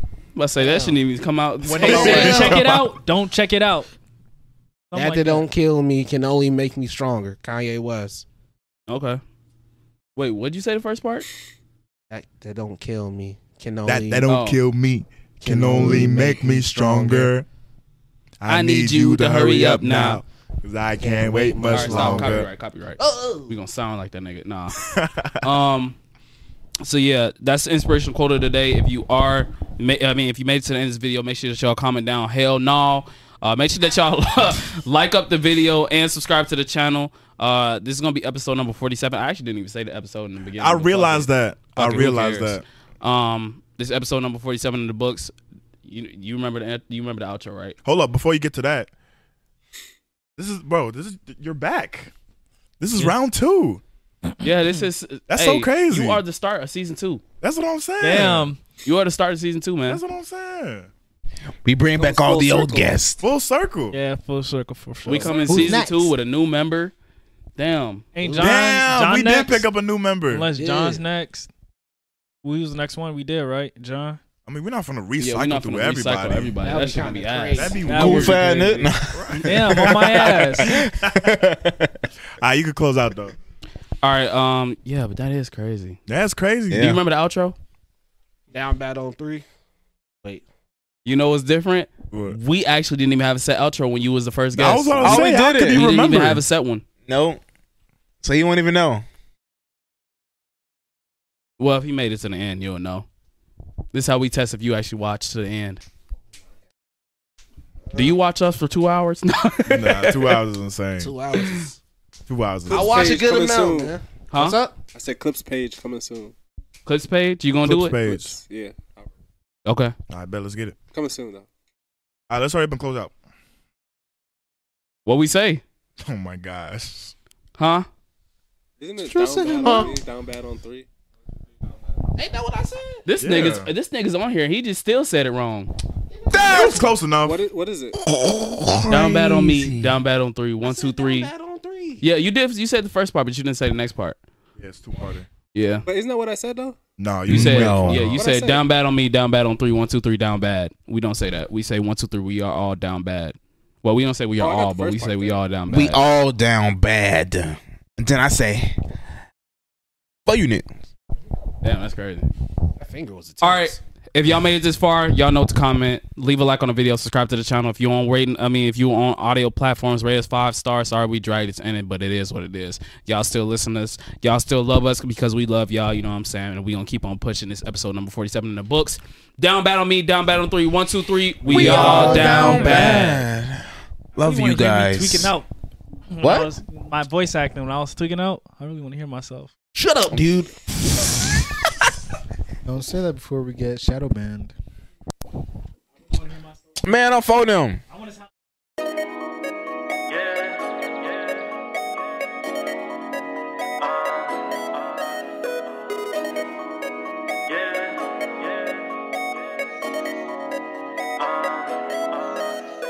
Let's say that shouldn't even come out. When they say out. check it out, don't check it out. That Something that like don't kill me can only make me stronger. Kanye West. Okay. Wait, what'd you say the first part? That that don't kill me can only That that don't Oh. kill me. Can only make me stronger. I need you to hurry up now. Cause I can't wait All much right, stop. longer. Copyright, copyright. We gonna sound like that nigga. Nah. um. So yeah, that's the inspirational quote of the day. If you are, ma- I mean, if you made it to the end of this video, make sure that y'all comment down. Hell no. Uh, make sure that y'all like up the video and subscribe to the channel. Uh, this is gonna be episode number forty-seven. I actually didn't even say the episode in the beginning. I realized that. I realized realized that. Um, this is episode number forty-seven in the books. You you remember the you remember the outro right? Hold up, before you get to that. This is bro, this is you're back. This is round two. Yeah, this is That's so crazy. You are the start of season two. That's what I'm saying. that. Damn. You are the start of season two, man. That's what I'm saying. We bring back all the old guests. Full circle. Yeah, full circle for sure. We come in Who's season next? two with a new member. Damn. Ain't John, Damn, John we next? did pick up a new member. Unless Yeah. John's next. Who was the next one? We did right, John. I mean, we're not gonna Yeah, recycle we're not through gonna everybody. recycle everybody. That'd That be shit gonna be kinda ass. crazy. That'd be That cool. would Cool be fat crazy. Damn, on my ass. Ah, you can close out though. All right. Um. Yeah, but that is crazy. That's crazy. Do you Yeah. remember the outro? down bad on three. You know what's different? What? We actually didn't even have a set outro when you was the first That guest. was what I Oh, was we saying. How did could it. you we didn't remember? even have a set one. No. So you won't even know. Well, if he made it to the end, you'll know. This is how we test if you actually watch to the end. Do you watch us for two hours? nah, two hours is insane. Two hours. Two hours is I insane. watch a Page good coming amount, soon. man. What's huh? up? I said clips page coming soon. Clips page? You gonna Clips do it? page. Clips, yeah, Okay. All right, bet. Let's get it. coming soon though. All right, let's hurry up and close out. What we say? Oh my gosh. Huh? Isn't it True down bad, cinema. on three, down bad on three? Ain't that what I said? This Yeah. nigga's this nigga's on here. He just still said it wrong. That was close enough. What is, what is it? Down bad on me. Down bad on three. One, two, Down three. bad on three. Yeah, you did. You said the first part, but you didn't say the next part. Yeah, it's two parter. Yeah, But isn't that what I said though? No, you said. Mm, No. Yeah, you What'd I said say? down bad on me. Down bad on three. One, two, three. Down bad. We don't say that. We say one, two, three. We are all down bad. Well, we don't say we Oh, are I got all, the but first we part say we there. all down bad. We all down bad. And then I say, "Fuck you, Nick." Damn, that's crazy. That finger was a tease. All right. If y'all made it this far, y'all know what to comment. Leave a like on the video. Subscribe to the channel. If you on rating, I mean, if you on audio platforms, rate us five stars. Sorry, we dragged it's in it, but it is what it is. Y'all still listen to us. Y'all still love us because we love y'all. You know what I'm saying? And we gonna keep on pushing this episode number 47 in the books. Down battle me. Down battle three. One, two, three. We, all down, bad. Love you wanna hear me guys. Tweaking out. When I What? was- my voice acting when I was tweaking out. I really want to hear myself. Shut up, dude. Don't say that before we get shadow banned. Man, I'll phone them.